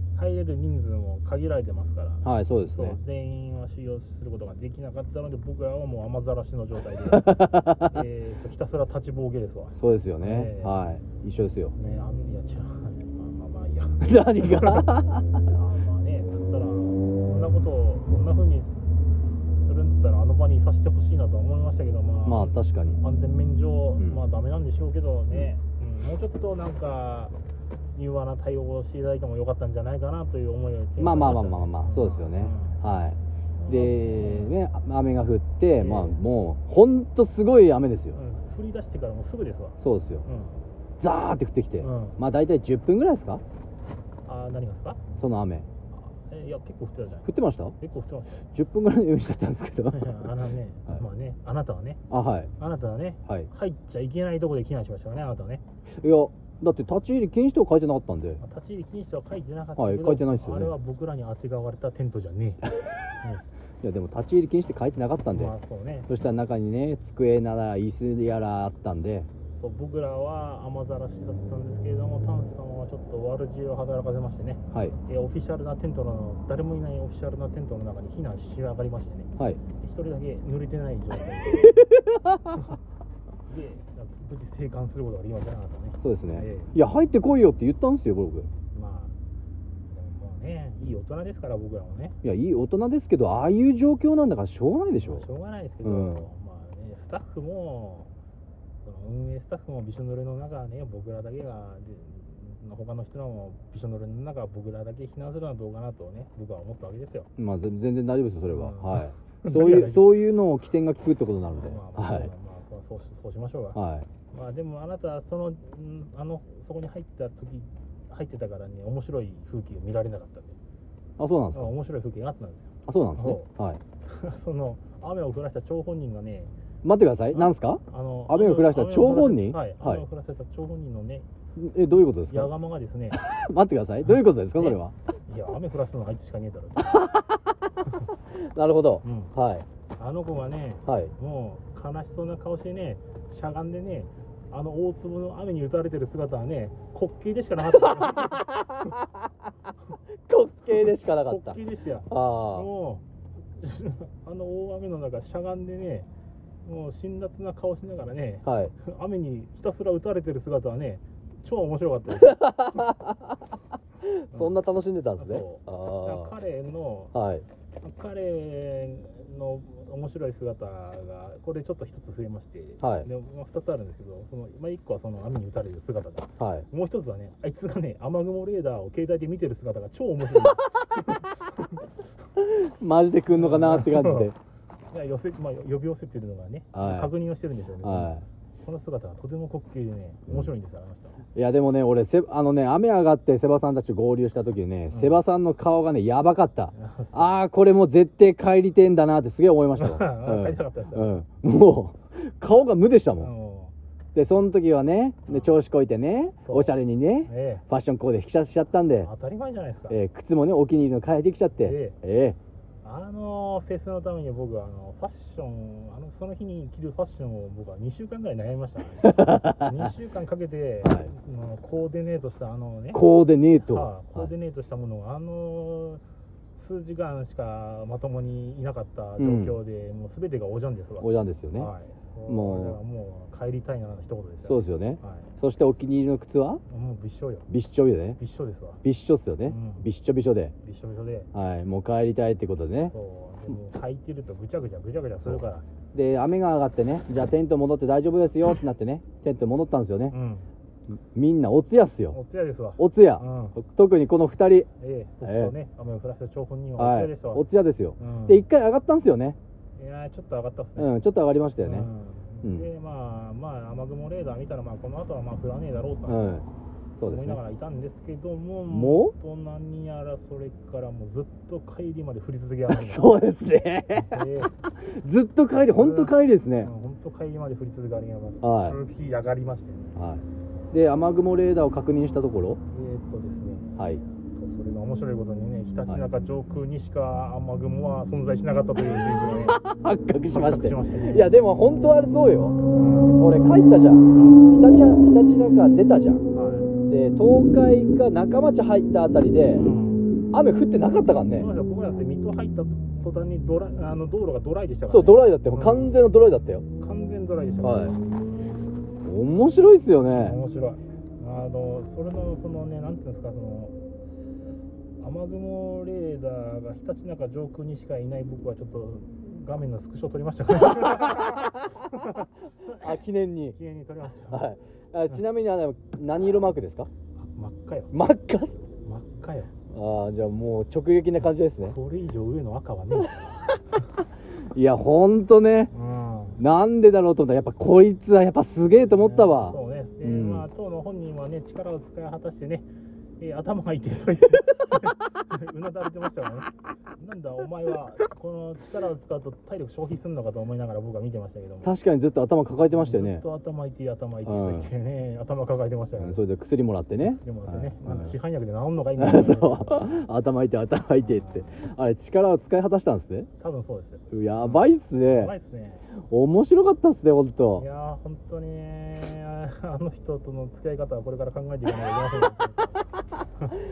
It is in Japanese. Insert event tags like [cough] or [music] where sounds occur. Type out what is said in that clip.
入れる人数も限られてますから。はいそうですそうね全員は使用することができなかったので僕らはもう雨ざらしの状態で、えーとひたすら立ちぼうけですわそうですよね、えーはい一緒です [laughs] よねあんいや違うまあまあまあいいや何 [laughs] があーまあねだったらこんなことをこんな風にするんだったらあの場にいさせてほしいなとは思いましたけどまあ、まあ確かに安全面上、うんまあダメなんでしょうけどね、うんもうちょっとなんか柔和な対応をしていただいてもよかったんじゃないかなという思いをまあまあまあまあまあそうですよね、はいでね雨が降って、ーまあもうほんとすごい雨ですよ、うん、降り出してからもうすぐですわそうですようザーって降ってきて、ん、うん、まあ大体10分ぐらいですかあー何がですかその雨えいや結構降ってたじゃない降ってました結構降ってま [laughs] し10分ぐらいの用意しちゃったんです [laughs] けどたあのね、はいまあねあなたはねあはいあなたはねはい入っちゃいけないとこで避難しましたよねあなたはねいやだって立ち入り禁止とは書いてなかったんでまあ立ち入り禁止とは書いてなかったけど、はい書いてないですよねあれは僕らにあてがわれたテントじゃねいやでも立ち入り禁止って書いてなかったえんで、まあそうねそしたら中にね机なら椅子やらあったんでそう僕らは雨ざらしだったんですけれどもタンさんはちょっと悪知恵を働かせましてね、はいえーオフィシャルなテントの誰もいないオフィシャルなテントの中に避難し上がりましてねはい一人だけ濡れてない状態でで無事生還することができましたねあなたねそうですね、えいや入ってこいよって言ったんですよ僕まあでももうねいい大人ですから僕らもねいやいい大人ですけどああいう状況なんだからしょうがないでしょしょうがないですけど、うんまあね、スタッフもその運営スタッフもびしょ濡れの中ね僕らだけがで他の人らもびしょ濡れの中僕らだけ避難するのはどうかなとね僕は思ったわけですよまあぜ全然大丈夫ですよそれは、うん [laughs] はいそういだからうそういうのを起点が聞くってことになるんで、まあまあまあ、はいまあそうそうそうしましょうが、はいまあでもあなたそのんあのそこに入った時入ってたからね面白い風景を見られなかったんであそうなんですか面白い風景があったんですよ [laughs] あそうなんですねはいその雨を降らした張本人がね待ってくださいあなんですかあの雨を降らした張本人はい、はい雨を降らせた張本人のねえどういうことです矢か釜がですね [laughs] 待ってくださいどういうことですかそれはいや雨降らすのあいつしかねえだろなるほどう、ん、はいあの子がねはいもう悲しそうな顔してねしゃがんでねあの大粒の雨に打たれてる姿はね滑稽でしかなかった滑稽でしかなか滑ったあ稽でしたよあーもう [laughs] あの大雨の中しゃがんでねもう辛辣な顔しながらねはい雨にひたすら打たれてる姿はね超面白かったですう [laughs] そんな楽しんでたんですねそああ彼のはい彼の面白い姿がこれちょっと一つ増えまして、はいでまあ、2つあるんですけどその、まあ、1個はその雨に打たれる姿だはいもう一つはねあいつがね雨雲レーダーを携帯で見てる姿が超面 [laughs] 白いマジで来んのかなって感じでいや寄せ、まあ、呼び寄せてるのがね、はい確認をしてるんでしょうね、はこの姿がとても滑稽でね面白いんですよあの人いいやでもね俺セあのね雨上がってセバさんたちと合流した時にね、うんセバさんの顔がねやばかったあああこれもう絶対帰りてんだなってすげえ思いましたよ [laughs] 帰りたかったですうよ、ん、うん、もう顔が無でしたあもんのでその時はねで調子こいてねそうおしゃれにねえファッションコーデ引き出しちゃったんえで、当たり前じゃないですか、えー靴もねお気に入りの変えてきちゃってえええあのフェスのために僕はあのファッションあのその日に着るファッションを僕は2週間ぐらい悩み [laughs] ました、ね、2週間かけて、はいあのコーディネートしたあのねコーディネート、はあコはーいディネートしたものがあの数時間しかまともにいなかった状況で、もう全てがおじゃんですわおじゃんですよね、はい、そうもうだからもう帰りたいなの一言ですよそうですよねは、そしてお気に入りの靴はいもうびっしょよびっしょびでねびっしょですわびっしょっすよね、うんびっしょびしょでびっしょびしょではいもう帰りたいってことでねそうでもう履いてるとぐちゃぐちゃぐちゃぐちゃするからで雨が上がってねじゃあテント戻って大丈夫ですよってなってねテント戻ったんですよねう、んみんなおつやっすよおつやですわおつやう、ん特にこの2人ええ、ええ僕とね、雨を降らせた張本人はおは疲れいでしたわ。おつやですようんで1回上がったんですよねいやーちょっと上がったっすね、うん、ちょっと上がりましたよね。うんうんでまあまあ雨雲レーダー見たらまあこの後はまあ降らねえだろうとうん、そうです思いなねが。らいたんですけども、もう何やらそれからもうずっと帰りまで降り続けやがるそうですね。 [laughs] でずっと帰り、本当帰りですね。本当帰りまで降り続けやがります、はい続き上がりましてねはい。で、雨雲レーダーを確認したところ。えーっとですね [laughs] はい。それが面白いことにねひたちなか上空にしか雨雲は存在しなかったという事実がね発覚しまして発覚しましたねいやでも本当あれそうよ俺帰ったじゃんひたちゃひたちなか出たじゃんはいで東海か中町入ったあたりでうん雨降ってなかったからねそうですよ僕らだって水戸入った途端にドラあの道路がドライでしたから、ね、そうドライだってうん完全なドライだったよ完全ドライでしたから、はい面白いっすよね面白いあのそれのそのねなんていうんですかその雨雲レーダーがひたちなか上空にしかいない僕はちょっと画面のスクショ撮りましたから [laughs] あ記念に綺麗に撮りました、はいあちなみにあの何色マークですかあ真っ赤よ真っ赤っす真っ赤よああじゃあもう直撃な感じですねこれ以上上の赤はね、いやほんとねうんなんでだろうと思ったらやっぱこいつはやっぱすげえと思ったわそうねで、うんまあ当の本人はね力を使い果たしてね、えー頭がいてると言って [laughs] うなだれてましたからねなんだお前はこの力を使うと体力消費するのかと思いながら僕は見てましたけども確かにずっと頭抱えてましたよねずっと頭痛い頭痛いと言ってね、頭抱えてましたようねんそれで薬もらってねでもだってね、はいなんか市販薬で治ん [laughs] のかいみたあいなそう頭痛い頭痛いってあれ力を使い果たしたんですね多分そうですよやばいっすやばねいですね面白かったっすねほんいとやー本当にねあの人との付き合い方はこれから考えていかなきゃいけませんよ